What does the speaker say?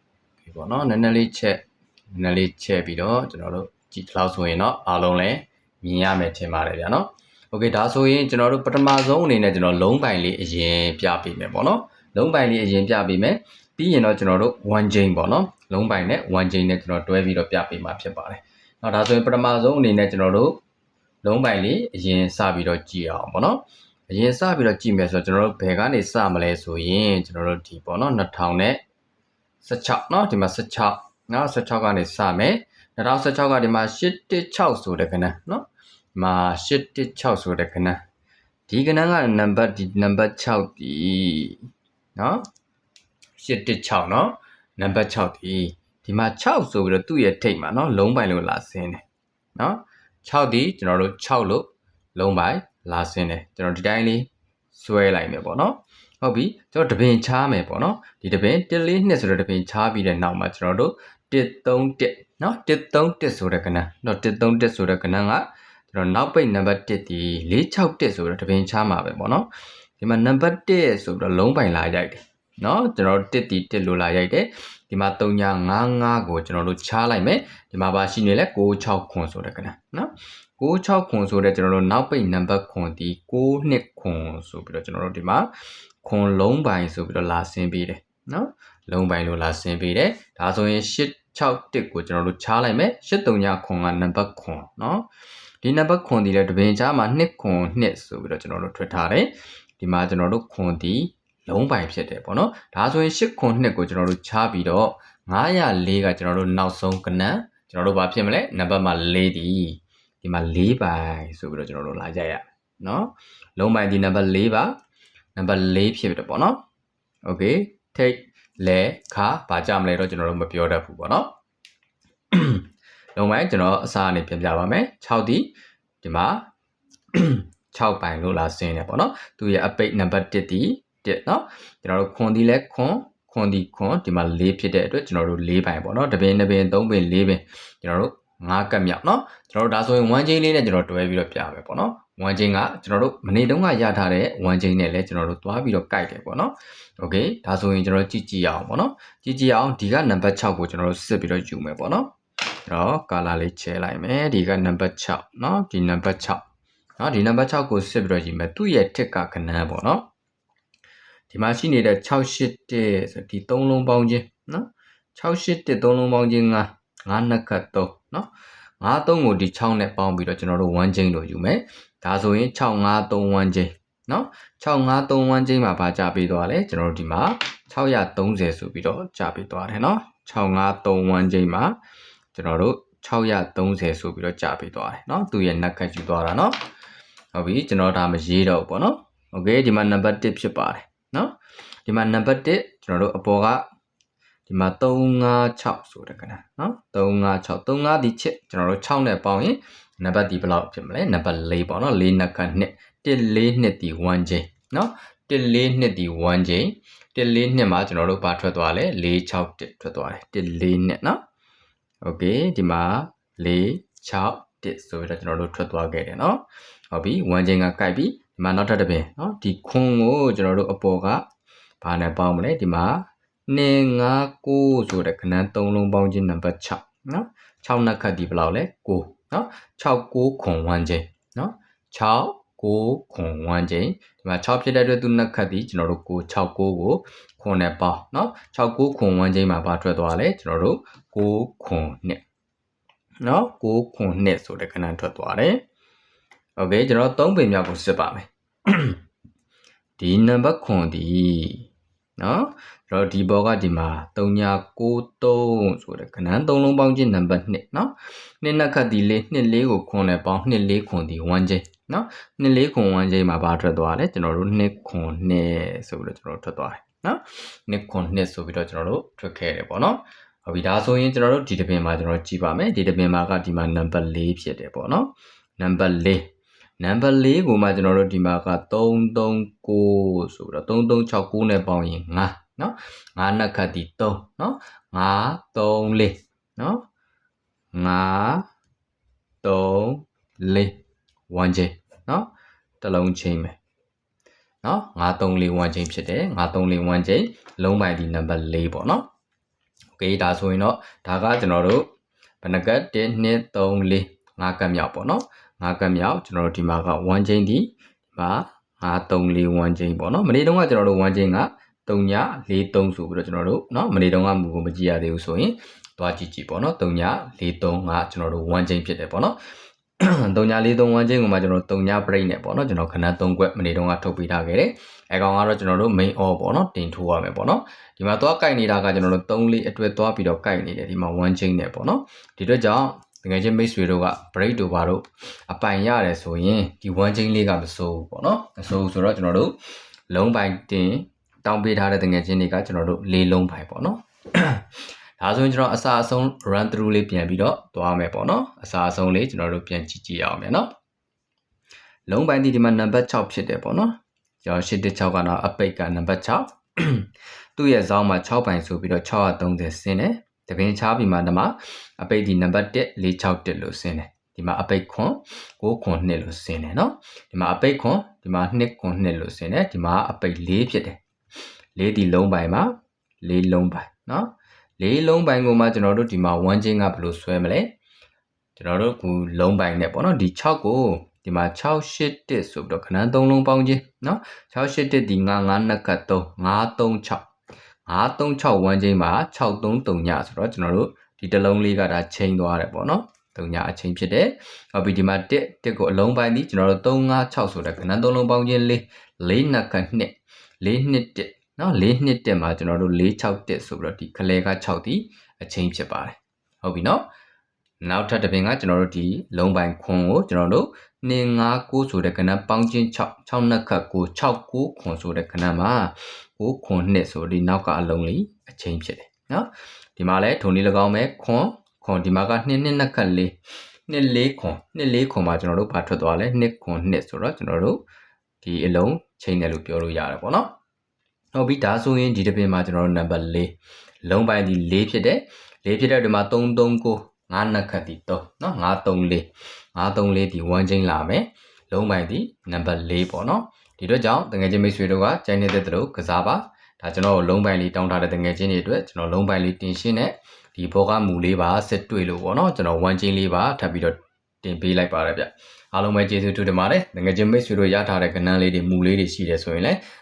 ဒီပေါ့နော်နည်းနည်းလေးချက်နည်းနည်းလေးချက်ပြီးတော့ကျွန်တော်တို့ကြည့်လောက်ဆိုရင်တော့အားလုံးလည်းမြင်ရမယ်ထင်ပါတယ်ဗျာနော်โอเคဒါဆိုရင်ကျွန်တော်တို့ပထမဆုံးအနေနဲ့ကျွန်တော်လုံးပိုင်လေးအရင်ပြပေးမယ်ပေါ့နော်လုံးပိုင်လေးအရင်ပြပေးမယ် ပြီးရင်တော့ကျွန်တော်တို့ one chain ပေါ့နော်လုံးပိုင်နဲ့ one chain နဲ့ကျွန်တော်တွဲပြီးတော့ပြပေးမှာဖြစ်ပါတယ်။နောက်ဒါဆိုရင်ပထမဆုံးအနေနဲ့ကျွန်တော်တို့လုံးပိုင်လေးအရင်စပြီးတော့ကြည့်အောင်ပေါ့နော်။အရင်စပြီးတော့ကြည့်မယ်ဆိုတော့ကျွန်တော်တို့ဘယ်ကနေစမလဲဆိုရင်ကျွန်တော်တို့ဒီပေါ့နော်2000နဲ့16เนาะဒီမှာ16เนาะ16ကနေစမယ်2016ကဒီမှာ816ဆိုတဲ့ခဏเนาะဒီမှာ816ဆိုတဲ့ခဏဒီခဏကနံပါတ်ဒီနံပါတ်6ဒီเนาะ 116เนาะနံပါတ်6ဒီဒီမှာ6ဆိုပြီးတော့သူ့ရဲ့ထိတ်မှာเนาะလုံးပိုင်လို့လာဆင်းတယ်เนาะ6ဒီကျွန်တော်တို့6လို့လုံးပိုင်လာဆင်းတယ်ကျွန်တော်ဒီတိုင်းလေးဆွဲလိုက်မယ်ပေါ့เนาะဟုတ်ပြီကျွန်တော်တပင်ချားမယ်ပေါ့နော်ဒီတပင်1 4 2ဆိုတော့တပင်ချားပြီးတဲ့နောက်မှာကျွန်တော်တို့1 3 1เนาะ1 3 1ဆိုတဲ့ကဏ္ဍเนาะ1 3 1ဆိုတဲ့ကဏ္ဍကကျွန်တော်နောက်ပိတ်နံပါတ်1ဒီ4 6 1ဆိုတော့တပင်ချားမှာပဲပေါ့နော်ဒီမှာနံပါတ်1ဆိုပြီးတော့လုံးပိုင်လာရိုက်တယ် เนาะကျွန်တော်တို့1တီ1လိုလာရိုက်တယ်ဒီမှာ3955ကိုကျွန်တော်တို့ချားလိုက်မယ်ဒီမှာပါရှိနေလဲ96ခွန်ဆိုတဲ့ကဏ္ဍเนาะ96ခွန်ဆိုတဲ့ကျွန်တော်တို့နောက်ပိတ်နံပါတ်ခွန်ဒီ62ခွန်ဆိုပြီးတော့ကျွန်တော်တို့ဒီမှာခွန်လုံးပိုင်ဆိုပြီးတော့လာဆင်းပေးတယ်เนาะလုံးပိုင်လို့လာဆင်းပေးတယ်ဒါဆိုရင်661ကိုကျွန်တော်တို့ချားလိုက်မယ်839ခွန်ကနံပါတ်ခွန်เนาะဒီနံပါတ်ခွန်ဒီလဲတပင်ချားမှာ2ခွန်2ဆိုပြီးတော့ကျွန်တော်တို့ထွက်ထားတယ်ဒီမှာကျွန်တော်တို့ခွန်ဒီ လုံးပိုင်ဖြစ်တယ်ပေါ့နော်ဒါဆိုရင်8ခွန်2ကိုကျွန်တော်တို့ချပြီးတော့904ကကျွန်တော်တို့နောက်ဆုံးကဏ္ဍကျွန်တော်တို့ဘာဖြစ်မလဲနံပါတ်မှာ4ဒီဒီမှာ4ပိုင်ဆိုပြီးတော့ကျွန်တော်တို့လာကြရနော်လုံးပိုင်ဒီနံပါတ်4ပါနံပါတ်4ဖြစ်တယ်ပေါ့နော်โอเคထိတ်လဲခါဘာကြမလဲတော့ကျွန်တော်တို့မပြောတတ်ဘူးပေါ့နော်လုံးပိုင်းကျွန်တော်အစားအနေပြန်ပြပါမယ်6ဒီဒီမှာ6ပိုင်လို့လာဆင်းတယ်ပေါ့နော်သူရဲ့အပိတ်နံပါတ်1ဒီ တစ်เนาะကျွန်တော်တို့ခွန်ဒီလဲခွန်ခွန်ဒီခွန်ဒီမှာ၄ဖြစ်တဲ့အတွက်ကျွန်တော်တို့၄ပိုင်ပေါ့เนาะတပင်တပင်၃ပင်၄ပင်ကျွန်တော်တို့ငါးကက်မြောက်เนาะကျွန်တော်တို့ဒါဆိုရင်1 chain လေးနဲ့ကျွန်တော်တွဲပြီးတော့ပြမယ်ပေါ့เนาะ1 chain ကကျွန်တော်တို့မနေ့တုန်းကရထားတဲ့1 chain နဲ့လည်းကျွန်တော်တို့တွားပြီးတော့ကြိုက်တယ်ပေါ့เนาะโอเคဒါဆိုရင်ကျွန်တော်ကြည့်ကြည့်အောင်ပေါ့เนาะကြည့်ကြည့်အောင်ဒီကနံပါတ်6ကိုကျွန်တော်တို့စစ်ပြီးတော့ယူမယ်ပေါ့เนาะတော့ color လေးချဲလိုက်မယ်ဒီကနံပါတ်6เนาะဒီနံပါတ်6เนาะဒီနံပါတ်6ကိုစစ်ပြီးတော့ယူမယ်သူ့ရဲ့ tick ကခဏန်းပေါ့เนาะ ဒီမှာရှိနေတဲ့681ဆိုဒီ3လုံးပေါင်းခြင်းနော်681 3လုံးပေါင်းခြင်းက9နှစ်ခတ်3နော်53ကိုဒီ6နဲ့ပေါင်းပြီးတော့ကျွန်တော်တို့1ချင်းလို့ယူမယ်ဒါဆိုရင်6531ချင်းနော်6531ချင်းမှာဗာကြပေးသွားလဲကျွန်တော်တို့ဒီမှာ630ဆိုပြီးတော့ကြပေးသွားတယ်နော်6531ချင်းမှာကျွန်တော်တို့630ဆိုပြီးတော့ကြပေးသွားတယ်เนาะသူရဲ့နှက်ခတ်ယူသွားတာเนาะဟုတ်ပြီကျွန်တော်ဒါမရေးတော့ဘူးပေါ့เนาะโอเคဒီမှာနံပါတ်1ဖြစ်ပါတယ် ဒီမှာနံပါတ်1ကျွန်တော်တို့အပေါ်ကဒီမှာ356ဆိုတဲ့ကဏ္ဍနော်356 35ဒီချက်ကျွန်တော်တို့6နဲ့ပေါင်းရင်နံပါတ်ဒီဘယ်လောက်ဖြစ်မလဲနံပါတ်4ပေါ့နော်4နက်က2 1 4 2ဒီ1ချင်းနော်1 4 2ဒီ1ချင်း1 4 2မှာကျွန်တော်တို့ဘာထွက်သွားလဲ461ထွက်သွားတယ်1 4 2နော်โอเคဒီမှာ4 6 1ဆိုပြီးတော့ကျွန်တော်တို့ထွက်သွားခဲ့တယ်เนาะဟုတ်ပြီ1ချင်းကကိုက်ပြီဒီမှာနောက်ထပ်တစ်ပင်เนาะဒီခွန်းကိုကျွန်တော်တို့အပေါ်က ဘာနဲ့ပေါင်းမလဲဒီမှာ2 5 9ဆိုတဲ့ခဏန်း၃လုံးပေါင်းခြင်းနံပါတ်6နော်6နက်ခတ်ဒီဘယ်လောက်လဲ9နော်6 9ခွန်1ချင်းနော်6 9ခွန်1ချင်းဒီမှာ6ဖြစ်တဲ့အတွက်သူနက်ခတ်ဒီကျွန်တော်တို့9 6 9ကိုခွန်နဲ့ပေါင်းနော်6 9ခွန်1ချင်းမှာဘာထွက်သွားလဲကျွန်တော်တို့9ခွန်2နော်9ခွန်2ဆိုတဲ့ခဏန်းထွက်သွားတယ်โอเคကျွန်တော်3ပင်မြောက်ကိုစစ်ပါမယ်ဒီနံပါတ်ခွန်ဒီ နော်အဲ့တော့ဒီဘောကဒီမှာ3993ဆိုတဲ့ကဏ္ဍသုံးလုံးပေါင်းခြင်းနံပါတ်1နော်နှစ်နှစ်ခတ်ဒီလေးနှစ်လေးကိုခွန်နဲ့ပေါင်းနှစ်လေးခွန်ဒီ1ချင်းနော်နှစ်လေးခွန်1ချင်းမှာဘာထွက်သွားလဲကျွန်တော်တို့နှစ်ခွန်နှစ်ဆိုပြီးတော့ကျွန်တော်ထွက်သွားတယ်နော်နှစ်ခွန်နှစ်ဆိုပြီးတော့ကျွန်တော်တို့ထွက်ခဲ့တယ်ပေါ့နော်ဟုတ်ပြီဒါဆိုရင်ကျွန်တော်တို့ဒီတပင်မှာကျွန်တော်ကြည့်ပါမယ်ဒီတပင်မှာကဒီမှာနံပါတ်4ဖြစ်တယ်ပေါ့နော်နံပါတ်4 နံပါတ်၄ကိုမှကျွန်တော်တို့ဒီမှာက339ဆိုတော့3369နဲ့ပေါင်းရင်9เนาะ9နှစ်ခတ်ဒီ3เนาะ9 3 4เนาะ9 3 4 1ချင်းเนาะတစ်လုံးချင်းပဲเนาะ9 3 4 1ချင်းဖြစ်တယ်9 3 4 1ချင်းလုံးပိုင်းဒီနံပါတ်4ပေါ့เนาะโอเคဒါဆိုရင်တော့ဒါကကျွန်တော်တို့ဘဏ္ဍကတ်1 2 3 4 5ကတ်မြောက်ပေါ့เนาะ 5ကတ်မြောက်ကျွန်တော်တို့ဒီမှာက1ချိန်ဒီမှာ5 3 4 1ချိန်ပေါ့နော်မနေ့တုန်းကကျွန်တော်တို့1ချိန်က3ည4 3ဆိုပြီးတော့ကျွန်တော်တို့เนาะမနေ့တုန်းကမူကိုမကြည့်ရသေးဘူးဆိုရင်သွားကြည့်ကြည့်ပေါ့နော်3ည4 3ကကျွန်တော်တို့1ချိန်ဖြစ်တယ်ပေါ့နော်တုံညာလေးသုံးဝမ်းချင်းကိုမှကျွန်တော်တုံညာ break နဲ့ပေါ့နော်ကျွန်တော်ခဏ3ခွက်မနေ့တုန်းကထုတ်ပေးထားခဲ့တယ်။အဲကောင်ကတော့ကျွန်တော်တို့ main all ပေါ့နော်တင်ထိုးရမယ်ပေါ့နော်။ဒီမှာသွားကြိုက်နေတာကကျွန်တော်တို့3လေးအတွက်သွားပြီးတော့ကြိုက်နေတယ်ဒီမှာ1ချင်းနဲ့ပေါ့နော်။ဒီအတွက်ကြောင့် ငယ်ချင်းမိတ်ဆွေတို့က break တို့ပါတို့အပိုင်ရတယ်ဆိုရင်ဒီ1ချင်းလေးကမစိုးဘူးပေါ့နော်မစိုးဘူးဆိုတော့ကျွန်တော်တို့လုံးပိုင်တင်တောင်းပေးထားတဲ့ငယ်ချင်းတွေကကျွန်တော်တို့လေးလုံးပိုင်ပေါ့နော်ဒါဆိုရင်ကျွန်တော်အစာအဆုံး run through လေးပြန်ပြီးတော့သွားမယ်ပေါ့နော်အစာအဆုံးလေးကျွန်တော်တို့ပြန်ကြည့်ကြည့်အောင်မယ်နော်လုံးပိုင်ဒီဒီမှာနံပါတ်6ဖြစ်တယ်ပေါ့နော်ကျွန်တော်86ကတော့အပိတ်ကနံပါတ်6သူ့ရဲ့ဇောင်းမှာ6ပိုင်ဆိုပြီးတော့630ဆင်းတယ် ။တပင်ချားပြီမှာဒီမှာအပိတ်ဒီနံပါတ်1 461လို့ဆင်းတယ်။ဒီမှာအပိတ်ခွန်9ခွန်2လို့ဆင်းတယ်နော်။ဒီမှာအပိတ်ခွန်ဒီမှာ2ခွန်2လို့ဆင်းတယ်။ဒီမှာအပိတ်4ဖြစ်တယ်။4ဒီလုံးပိုင်းမှာ4လုံးပိုင်းနော်။၄လုံးပိုင်းကိုမှကျွန်တော်တို့ဒီမှာ1ချင်းကဘယ်လိုဆွဲမလဲကျွန်တော်တို့ကလုံးပိုင်းနဲ့ပေါ့နော်ဒီ6ကိုဒီမှာ681ဆိုပြီးတော့ခဏ3လုံးပေါင်းခြင်းเนาะ681ဒီ9 9 2က3 936 536ဝမ်းချင်းမှာ633ညဆိုတော့ကျွန်တော်တို့ဒီတစ်လုံးလေးကဒါချိန်သွားတယ်ပေါ့နော်3ညအချိန်ဖြစ်တယ်။နောက်ပြီးဒီမှာ1 1ကိုအလုံးပိုင်းပြီးကျွန်တော်တို့356ဆိုတဲ့ခဏသုံးလုံးပေါင်းခြင်းလေး4နှစ်က2 4နှစ်1နော်4နှစ်1မှာကျွန်တော်တို့461ဆိုပြီးတော့ဒီခလဲက6ဒီအချိန်ဖြစ်ပါတယ်။ဟုတ်ပြီနော်။ နောက်ထပ်တစ်ပင်ကကျွန်တော်တို့ဒီလုံးပိုင်းခွန်ကိုကျွန်တော်တို့259ဆိုတဲ့ကဏ္ဍပေါင်းခြင်း6 6နှစ်ခတ်9 69ခွန်ဆိုတဲ့ကဏ္ဍမှာကိုခွန်နှစ်ဆိုဒီနောက်ကအလုံးလေးအချင်းဖြစ်တယ်နော်ဒီမှာလဲထုံလေး၎င်းမဲ့ခွန်ခွန်ဒီမှာကနှစ်နှစ်နှစ်ခတ်လေးနှစ်လေးခွန်နှစ်လေးခွန်မှာကျွန်တော်တို့ဘာထွက်သွားလဲနှစ်ခွန်နှစ်ဆိုတော့ကျွန်တော်တို့ဒီအလုံးချိန်တယ်လို့ပြောလို့ရတယ်ပေါ့နော်ဟုတ်ပြီဒါဆိုရင်ဒီတစ်ပင်မှာကျွန်တော်တို့နံပါတ်၄လုံးပိုင်းဒီ၄ဖြစ်တယ်၄ဖြစ်တဲ့ဒီမှာ339 5နှစ်ခတ်ဒီ3နော်534 534ဒီ1ချင်းလာမယ်လုံးပိုင်းဒီနံပါတ်၄ပေါ့နော်ဒီအတွက်ကြောင့်တငယ်ချင်းမိတ်ဆွေတို့ကကြိုင်းနေတဲ့သူတို့ကစားပါဒါကျွန်တော်လုံးပိုင်းလေးတောင်းထားတဲ့တငယ်ချင်းတွေအတွက်ကျွန်တော်လုံးပိုင်းလေးတင်ရှင်းတဲ့ဒီဘောကမူလေးပါစစ်တွေ့လို့ပေါ့နော်ကျွန်တော်1ချင်းလေးပါထပ်ပြီးတော့တင်ပေးလိုက်ပါတယ်ဗျအားလုံးပဲကျေးဇူးတင်ပါတယ်တငယ်ချင်းမိတ်ဆွေတို့ရထားတဲ့ကဏ္ဍလေးတွေမူလေးတွေရှိတယ်ဆိုရင်လည်း